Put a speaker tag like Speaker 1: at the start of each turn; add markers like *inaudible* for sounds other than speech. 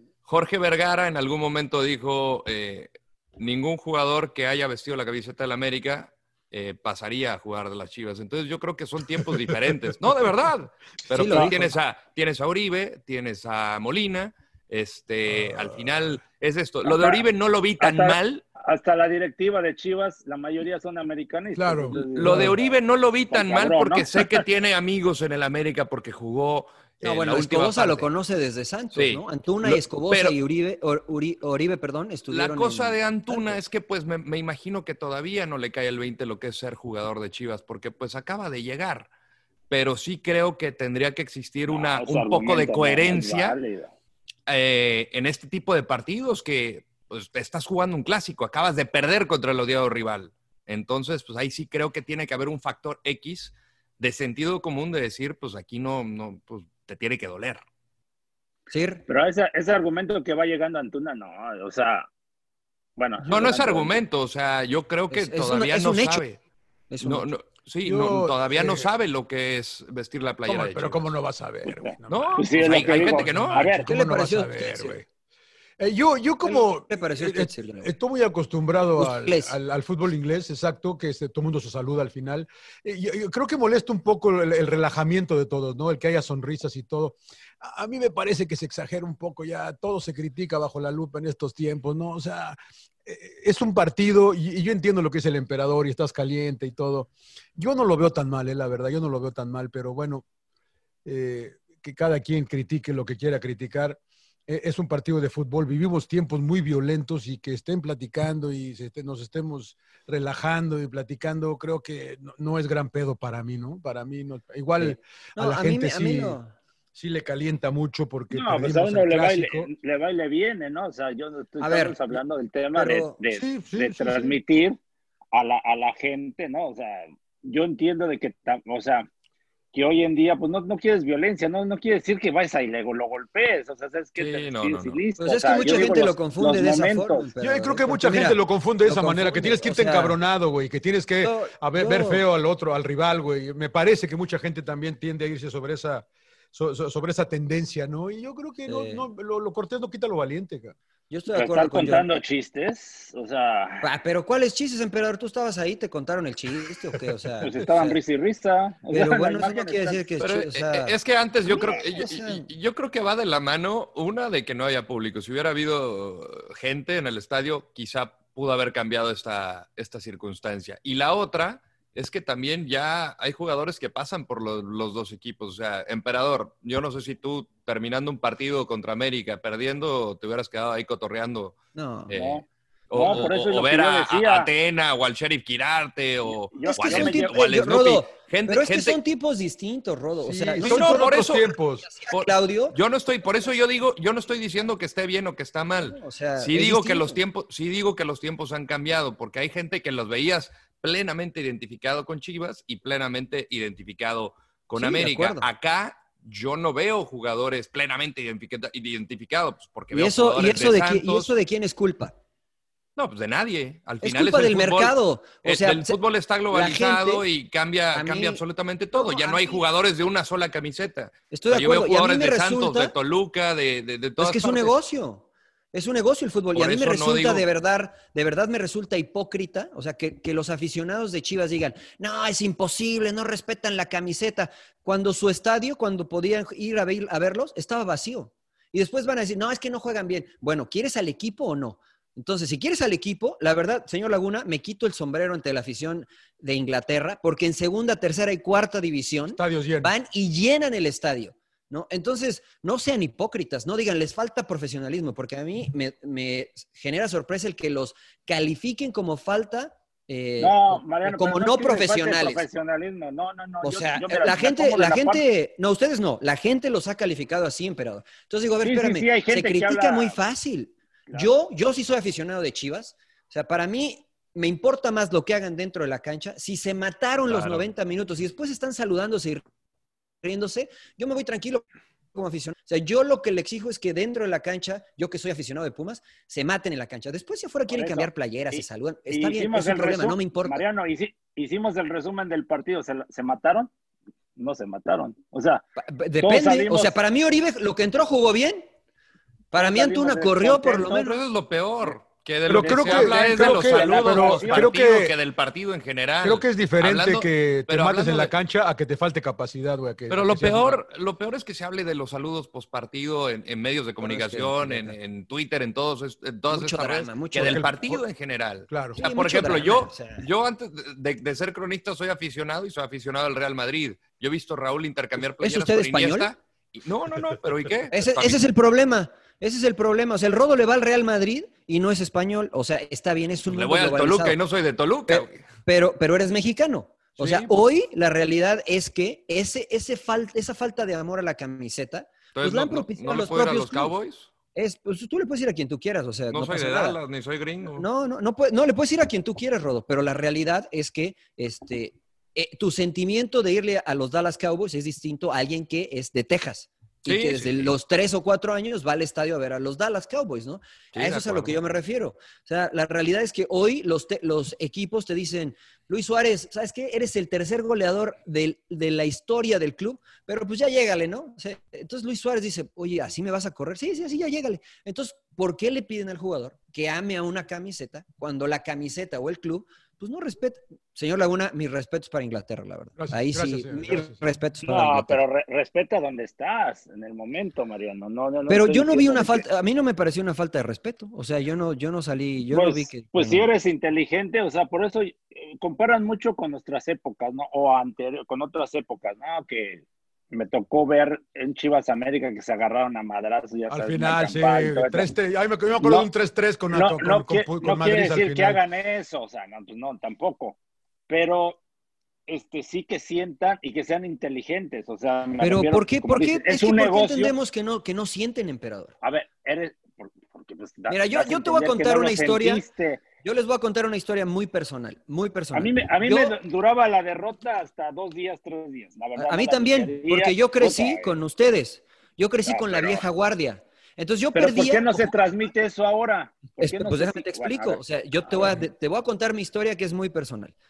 Speaker 1: Jorge Vergara en algún momento dijo, eh, ningún jugador que haya vestido la camiseta del América eh, pasaría a jugar de las Chivas. Entonces yo creo que son tiempos diferentes. No, de verdad. Pero
Speaker 2: Sí, lo
Speaker 1: pues
Speaker 2: dijo.
Speaker 1: tienes, a, tienes a Uribe, tienes a Molina. Este, al final es esto. Lo de
Speaker 3: Ah. Hasta-
Speaker 1: Uribe no lo vi tan
Speaker 3: hasta-
Speaker 1: mal.
Speaker 3: Hasta la directiva de Chivas, la mayoría son americanistas.
Speaker 4: Claro.
Speaker 3: Entonces,
Speaker 1: Lo de Uribe no lo vi tan mal
Speaker 3: Cabrón,
Speaker 1: porque
Speaker 3: ¿no?
Speaker 1: sé que tiene amigos en el América porque jugó.
Speaker 2: no,
Speaker 1: eh,
Speaker 2: bueno,
Speaker 1: la última
Speaker 2: Escobosa lo
Speaker 1: parte.
Speaker 2: conoce desde Santos,
Speaker 1: Sí.
Speaker 2: ¿no? Antuna
Speaker 1: Lo-
Speaker 2: y Escobosa
Speaker 1: pero-
Speaker 2: y Uribe, Or- Uri- Oribe, perdón, estuvieron
Speaker 1: La cosa
Speaker 2: en-
Speaker 1: de Antuna
Speaker 2: Santos.
Speaker 1: es que pues me, me imagino que todavía no le cae el 20 lo que es ser jugador de Chivas, porque pues acaba de llegar. Pero sí creo que tendría que existir una,
Speaker 3: Ah, ese
Speaker 1: un poco de
Speaker 3: argumento no es
Speaker 1: coherencia
Speaker 3: válido.
Speaker 1: eh, en este tipo de partidos que pues, te estás jugando un clásico, acabas de perder contra el odiado rival. Entonces, pues ahí sí creo que tiene que haber un factor X de sentido común de decir, pues aquí no, no, pues te tiene que doler.
Speaker 2: Sir,
Speaker 3: Pero ese, ese argumento que va llegando Antuna, no, o sea, bueno.
Speaker 1: No, no es
Speaker 3: seguramente-
Speaker 1: argumento, o sea, yo creo que
Speaker 2: Es- es una-
Speaker 1: todavía
Speaker 2: es
Speaker 1: no
Speaker 2: un hecho.
Speaker 1: sabe.
Speaker 2: es un-
Speaker 1: No, no, sí,
Speaker 4: Yo,
Speaker 1: no, todavía no
Speaker 4: eh,
Speaker 1: sabe lo que es vestir la
Speaker 4: ¿Cómo?
Speaker 1: playera de
Speaker 4: pero
Speaker 1: Chivas.
Speaker 4: ¿cómo no vas a ver, güey?
Speaker 1: No,
Speaker 3: Pues sí, es
Speaker 1: pues
Speaker 3: lo
Speaker 1: hay,
Speaker 3: que
Speaker 1: hay
Speaker 3: digo.
Speaker 1: gente que no.
Speaker 3: A ver,
Speaker 4: ¿Cómo
Speaker 2: ¿Qué le
Speaker 4: no vas
Speaker 2: pareció
Speaker 4: a
Speaker 2: a usted,
Speaker 4: ver,
Speaker 2: Sir?
Speaker 4: güey? Eh, yo, yo como... eh,
Speaker 2: ¿Qué le pareció a
Speaker 1: Eh,
Speaker 2: usted, Sir Leonardo?
Speaker 4: Estoy muy acostumbrado al,
Speaker 2: Inglés.
Speaker 4: al- al fútbol inglés, exacto, que este, todo el mundo se saluda al final. Eh, yo, yo creo que molesta un poco el, el relajamiento de todos, ¿no? El que haya sonrisas y todo. A, a mí me parece que se exagera un poco ya, todo se critica bajo la lupa en estos tiempos, ¿no? O sea, eh, es un partido y, y yo entiendo lo que es el emperador y estás caliente y todo. Yo no lo veo tan mal, eh, la verdad, yo no lo veo tan mal, pero bueno, eh, que cada quien critique lo que quiera criticar e- es un partido de fútbol. Vivimos tiempos muy violentos y que estén platicando y se esté- nos estemos relajando y platicando, creo que no, no es gran pedo para mí, ¿no? Para mí, no. igual
Speaker 2: No,
Speaker 4: a la
Speaker 2: a mí
Speaker 4: gente
Speaker 2: me- a mí
Speaker 4: sí,
Speaker 2: no.
Speaker 4: sí le calienta mucho porque
Speaker 3: No, pues a
Speaker 4: perdimos
Speaker 3: uno
Speaker 4: el
Speaker 3: le baile,
Speaker 4: clásico.
Speaker 3: le baile viene, ¿no? O sea, yo no estoy
Speaker 2: A ver,
Speaker 3: estamos hablando del tema de-
Speaker 2: pero-
Speaker 3: de,
Speaker 4: Sí, sí,
Speaker 3: de
Speaker 4: sí, sí.
Speaker 3: transmitir A, la, a la gente, ¿no? O sea, yo entiendo de que, ta- o sea, que hoy en día, pues no, no quieres violencia, no, no quiere decir que vayas ahí y luego lo golpees, o sea, sabes que
Speaker 1: Sí,
Speaker 3: te
Speaker 1: no,
Speaker 3: decides
Speaker 1: no,
Speaker 3: y listo,
Speaker 2: Pues
Speaker 3: o
Speaker 2: es que
Speaker 3: sea, yo
Speaker 2: mucha
Speaker 3: digo
Speaker 2: gente
Speaker 3: los-
Speaker 2: lo confunde
Speaker 3: los
Speaker 2: de esa
Speaker 3: momentos.
Speaker 2: forma.
Speaker 4: Yo creo
Speaker 2: emperador,
Speaker 4: que
Speaker 2: porque
Speaker 4: mucha gente
Speaker 2: mira,
Speaker 4: lo confunde de
Speaker 2: lo
Speaker 4: esa manera, que
Speaker 2: confunde,
Speaker 4: tienes que
Speaker 2: o
Speaker 4: irte
Speaker 2: sea,
Speaker 4: encabronado, güey, que tienes que
Speaker 2: yo-
Speaker 4: a ver,
Speaker 2: yo-
Speaker 4: ver feo al otro, al rival, güey. Me parece que mucha gente también tiende a irse sobre esa, so- so- sobre esa tendencia, ¿no? Y yo creo que no,
Speaker 2: Sí.
Speaker 4: no, lo, lo cortés no quita lo valiente, cara.
Speaker 2: Yo estoy de
Speaker 3: Pero
Speaker 2: acuerdo
Speaker 3: estar
Speaker 2: con Jordi.
Speaker 3: contando chistes, o sea,
Speaker 2: Ah, pero ¿cuáles chistes, emperador? ¿Tú estabas ahí? ¿Te contaron el chiste o qué? O sea,
Speaker 3: pues estaban
Speaker 2: o sea,
Speaker 3: risa y risa. O sea,
Speaker 2: Pero
Speaker 3: *laughs* la
Speaker 2: bueno, eso no
Speaker 3: imagen
Speaker 2: quiere
Speaker 3: está-
Speaker 2: decir que...
Speaker 1: Pero,
Speaker 2: chi- o sea,
Speaker 1: eh, es que antes yo creo, que-
Speaker 2: o sea-
Speaker 1: yo, yo creo que va de la mano una de que no haya público. Si hubiera habido gente en el estadio, quizá pudo haber cambiado esta, esta circunstancia. Y la otra es que también ya hay jugadores que pasan por lo- los dos equipos. O sea, Emperador, yo no sé si tú terminando un partido contra América, perdiendo, te hubieras quedado ahí cotorreando
Speaker 2: no,
Speaker 1: eh,
Speaker 3: No.
Speaker 1: O,
Speaker 3: No, por eso es
Speaker 1: o-
Speaker 3: lo
Speaker 1: o
Speaker 3: que
Speaker 1: ver
Speaker 3: yo
Speaker 1: a,
Speaker 3: decía.
Speaker 1: a Atena o al Sheriff Quirarte o,
Speaker 3: Yo-
Speaker 2: Es
Speaker 1: o
Speaker 2: que
Speaker 1: al
Speaker 2: son
Speaker 1: Snoopy,
Speaker 2: tipos-
Speaker 1: o al
Speaker 2: yo-
Speaker 1: Snoopy.
Speaker 2: Rodo,
Speaker 1: Gente-
Speaker 2: pero es que
Speaker 1: gente-
Speaker 2: son tipos distintos, Rodo. o sea,
Speaker 1: no,
Speaker 2: son
Speaker 1: no,
Speaker 2: cosas
Speaker 1: por
Speaker 2: que
Speaker 1: eso.
Speaker 2: hacía
Speaker 1: Por-
Speaker 2: Claudio,
Speaker 1: Yo no estoy, por eso yo digo, yo no estoy diciendo que esté bien o que está mal.
Speaker 2: o sea,
Speaker 1: sí
Speaker 2: Ah, es
Speaker 1: digo que
Speaker 2: distinto.
Speaker 1: los tiempos, sí digo que los tiempos han cambiado, porque hay gente que los veías plenamente identificado con Chivas y plenamente identificado con
Speaker 2: Sí, de
Speaker 1: América.
Speaker 2: acuerdo.
Speaker 1: Acá yo no veo jugadores plenamente identifica- identificados, pues, porque
Speaker 2: ¿Y
Speaker 1: veo
Speaker 2: eso, y,
Speaker 1: jugadores
Speaker 2: eso de qui-
Speaker 1: Santos.
Speaker 2: ¿Y eso de quién es culpa?
Speaker 1: No, pues de nadie. Al
Speaker 2: Es
Speaker 1: final
Speaker 2: culpa
Speaker 1: el
Speaker 2: del
Speaker 1: fútbol.
Speaker 2: mercado. O
Speaker 1: Es-
Speaker 2: sea,
Speaker 1: Eh, el
Speaker 2: se-
Speaker 1: fútbol está globalizado y cambia,
Speaker 2: a mí-
Speaker 1: cambia absolutamente todo.
Speaker 2: No,
Speaker 1: ya
Speaker 2: a
Speaker 1: no hay
Speaker 2: mí-
Speaker 1: jugadores de una sola camiseta.
Speaker 2: Estoy de
Speaker 1: yo veo
Speaker 2: acuerdo. Y a
Speaker 1: jugadores
Speaker 2: mí me
Speaker 1: de Santos,
Speaker 2: resulta-
Speaker 1: de Toluca, de, de, de
Speaker 2: Es
Speaker 1: todas
Speaker 2: que es un
Speaker 1: partes.
Speaker 2: negocio. Es un negocio el fútbol. y
Speaker 1: Por
Speaker 2: a mí me
Speaker 1: eso no
Speaker 2: resulta
Speaker 1: digo-
Speaker 2: de verdad, de verdad me resulta hipócrita. O sea, que, que los aficionados de Chivas digan, no, es imposible, no respetan la camiseta. Cuando su estadio, cuando podían ir a, ver- a verlos, estaba vacío. Y después van a decir, no, es que no juegan bien. Bueno, ¿quieres al equipo o no? Entonces, si quieres al equipo, la verdad, señor Laguna, me quito el sombrero ante la afición de Inglaterra, porque en segunda, tercera y cuarta división
Speaker 4: Estadios llenos.
Speaker 2: van y llenan el estadio. ¿no? Entonces, no sean hipócritas, no digan, les falta profesionalismo, porque a mí me, me genera sorpresa el que los califiquen como falta, eh,
Speaker 3: No,
Speaker 2: o-
Speaker 3: Mariano,
Speaker 2: o como
Speaker 3: pero
Speaker 2: no
Speaker 3: es que me falte
Speaker 2: profesionales.
Speaker 3: profesionalismo. No, no, no.
Speaker 2: O
Speaker 3: yo-
Speaker 2: sea, eh,
Speaker 3: yo, mira,
Speaker 2: la
Speaker 3: me
Speaker 2: gente,
Speaker 3: pongo de
Speaker 2: la
Speaker 3: parte-
Speaker 2: gente, no, ustedes no, la gente los ha calificado así, emperador. Entonces digo, a ver,
Speaker 3: Sí, sí,
Speaker 2: espérame,
Speaker 3: sí, hay
Speaker 2: se
Speaker 3: gente que
Speaker 2: critica
Speaker 3: habla-
Speaker 2: muy fácil.
Speaker 3: Claro.
Speaker 2: Yo, yo sí soy aficionado de Chivas. O sea, para mí me importa más lo que hagan dentro de la cancha. Si se mataron los
Speaker 1: Claro.
Speaker 2: 90 minutos y después están saludándose y riéndose, yo me voy tranquilo como aficionado. O sea, yo lo que le exijo es que dentro de la cancha, yo que soy aficionado de Pumas, se maten en la cancha. Después si afuera quieren
Speaker 3: eso.
Speaker 2: cambiar playeras,
Speaker 3: Y-
Speaker 2: se saludan.
Speaker 3: Y
Speaker 2: Está bien, es un
Speaker 3: el
Speaker 2: problema,
Speaker 3: resu-
Speaker 2: no me importa.
Speaker 3: Mariano, hici- hicimos el resumen del partido. ¿Se, la- se mataron? No se mataron. O sea,
Speaker 2: Pa- pa- Depende.
Speaker 3: salimos-
Speaker 2: O sea, para mí Oribe, lo que entró jugó bien. Para mí
Speaker 3: salimos
Speaker 2: Antuna
Speaker 3: de-
Speaker 2: corrió por lo
Speaker 3: contentos.
Speaker 1: Pero
Speaker 2: menos.
Speaker 1: eso es lo peor. Que de
Speaker 4: Pero
Speaker 1: lo que
Speaker 4: creo
Speaker 1: se
Speaker 4: que-
Speaker 1: habla es de
Speaker 4: creo
Speaker 1: los
Speaker 4: que-
Speaker 1: saludos, de
Speaker 4: pero
Speaker 1: los
Speaker 4: creo
Speaker 1: partidos,
Speaker 4: que-
Speaker 1: que, del partido en general.
Speaker 4: Creo que es diferente
Speaker 1: Hablando-
Speaker 4: que te
Speaker 1: pero
Speaker 4: mates
Speaker 1: hablando
Speaker 4: en la
Speaker 1: de-
Speaker 4: cancha a que te falte capacidad, güey. a que-
Speaker 1: Pero
Speaker 4: a
Speaker 1: lo
Speaker 4: que seas
Speaker 1: peor, lo peor es que se hable de los saludos post partido en, en medios de
Speaker 2: Bueno, es que-
Speaker 1: comunicación, en, en Twitter, en todos, est- en todas
Speaker 2: Mucho
Speaker 1: estas
Speaker 2: drama,
Speaker 1: redes,
Speaker 2: mucho
Speaker 1: que del
Speaker 4: drama.
Speaker 1: partido en general.
Speaker 4: Claro.
Speaker 1: O sea,
Speaker 2: Sí,
Speaker 1: Ah, por
Speaker 2: mucho
Speaker 1: ejemplo,
Speaker 2: drama,
Speaker 1: yo,
Speaker 2: o sea.
Speaker 1: yo antes de, de ser cronista soy aficionado y soy aficionado al Real Madrid. Yo he visto a Raúl intercambiar playeras
Speaker 2: usted
Speaker 1: con
Speaker 2: español?
Speaker 1: Iniesta. Y- no, no, no, pero ¿y qué?
Speaker 2: *laughs* Ese,
Speaker 1: Está
Speaker 2: ese
Speaker 1: bien.
Speaker 2: es el problema. Ese es el problema. O sea, el Rodo le va al Real Madrid y no es español. O sea, está bien, es un
Speaker 1: Le
Speaker 2: mundo
Speaker 1: voy al Toluca y
Speaker 2: globalizado.
Speaker 1: no soy de Toluca. güey.
Speaker 2: pero, pues, pero eres mexicano. O
Speaker 1: Sí,
Speaker 2: sea,
Speaker 1: pues.
Speaker 2: hoy la realidad es que ese, ese fal- esa falta de amor a la camiseta
Speaker 1: Entonces,
Speaker 2: pues le
Speaker 1: no,
Speaker 2: han
Speaker 1: no,
Speaker 2: propiciado
Speaker 1: no le
Speaker 2: los
Speaker 1: puedo ir a
Speaker 2: propios
Speaker 1: los
Speaker 2: clubes.
Speaker 1: Cowboys.
Speaker 2: es, pues, tú le puedes ir a quien tú quieras. O sea,
Speaker 1: No,
Speaker 2: no,
Speaker 1: soy
Speaker 2: pasa
Speaker 1: de
Speaker 2: nada.
Speaker 1: Dallas, ni soy gringo.
Speaker 2: No, no, no, puede- no, le puedes ir a quien tú quieras, Rodo, pero la realidad es que este, eh, tu sentimiento de irle a los Dallas Cowboys es distinto a alguien que es de Texas. Y
Speaker 1: Sí,
Speaker 2: que desde
Speaker 1: sí, sí.
Speaker 2: los tres o cuatro años va al estadio a ver a los Dallas Cowboys, ¿no?
Speaker 1: Sí,
Speaker 2: a
Speaker 1: de
Speaker 2: eso es a lo que
Speaker 1: acuerdo.
Speaker 2: yo me refiero. O sea, la realidad es que hoy los, te- los equipos te dicen, Luis Suárez, ¿sabes qué? Eres el tercer goleador del- de la historia del club, pero pues ya llégale, ¿no? O sea, entonces Luis Suárez dice, oye, ¿así me vas a correr? Sí, sí, así ya llégale. Entonces, ¿por qué le piden al jugador que ame a una camiseta cuando la camiseta o el club, pues no respeta? Señor Laguna, mis respetos para Inglaterra, la verdad.
Speaker 4: Gracias,
Speaker 2: Ahí
Speaker 4: gracias,
Speaker 2: sí,
Speaker 4: señor,
Speaker 2: mis
Speaker 4: gracias.
Speaker 2: respetos para
Speaker 3: no,
Speaker 2: Inglaterra.
Speaker 3: pero re- respeta donde estás en el momento, Mariano. No, no, no
Speaker 2: Pero
Speaker 3: estoy
Speaker 2: yo no vi
Speaker 3: diciendo
Speaker 2: una
Speaker 3: que-
Speaker 2: falta, a mí no me pareció una falta de respeto. O sea, yo no, yo no salí, yo
Speaker 3: pues,
Speaker 2: no vi que.
Speaker 3: pues si eres inteligente, o sea, por eso eh, comparan mucho con nuestras épocas, ¿no? O anterior, con otras épocas, ¿no? Que me tocó ver en Chivas América que se agarraron a madrazo, ya
Speaker 4: Al
Speaker 3: sabes,
Speaker 4: final, sí.
Speaker 3: Macampá y todo eso.
Speaker 4: 3-3. Ay, me, yo me acuerdo
Speaker 3: No,
Speaker 4: de un 3-3 con,
Speaker 3: no,
Speaker 4: con-
Speaker 3: no
Speaker 4: con-
Speaker 3: qui-
Speaker 4: con
Speaker 3: no
Speaker 4: Madrid
Speaker 3: quiere
Speaker 4: al
Speaker 3: decir que
Speaker 4: final.
Speaker 3: hagan eso, o sea, no, pues no, tampoco. Pero este sí que sientan y que sean inteligentes, o sea, me
Speaker 2: Pero
Speaker 3: refiero,
Speaker 2: ¿por qué,
Speaker 3: como
Speaker 2: por qué,
Speaker 3: dices,
Speaker 2: es
Speaker 3: es
Speaker 2: que
Speaker 3: un
Speaker 2: ¿por qué
Speaker 3: negocio?
Speaker 2: entendemos que no, que no sienten emperador?
Speaker 3: A ver, eres por- porque, pues, da-
Speaker 2: Mira, yo-
Speaker 3: das
Speaker 2: yo te voy a
Speaker 3: entender que
Speaker 2: contar
Speaker 3: no
Speaker 2: una
Speaker 3: lo
Speaker 2: historia.
Speaker 3: sentiste.
Speaker 2: Yo les voy a contar una historia muy personal, muy personal.
Speaker 3: A mí, me, a mí
Speaker 2: Yo-
Speaker 3: me duraba la derrota hasta dos días, tres días, la verdad.
Speaker 2: a- a mí
Speaker 3: la
Speaker 2: también,
Speaker 3: mayoría,
Speaker 2: porque yo crecí
Speaker 3: puta,
Speaker 2: con ustedes. Yo crecí
Speaker 3: No,
Speaker 2: con la
Speaker 3: pero-
Speaker 2: vieja guardia. Entonces yo
Speaker 3: Pero
Speaker 2: perdía.
Speaker 3: ¿por qué no se transmite eso ahora? ¿Por
Speaker 2: Es-
Speaker 3: qué no
Speaker 2: pues
Speaker 3: se-
Speaker 2: déjame te
Speaker 3: Bueno, a
Speaker 2: explico.
Speaker 3: ver.
Speaker 2: o sea, yo te
Speaker 3: a
Speaker 2: voy, a,
Speaker 3: ver.
Speaker 2: te voy a contar mi historia que es muy personal.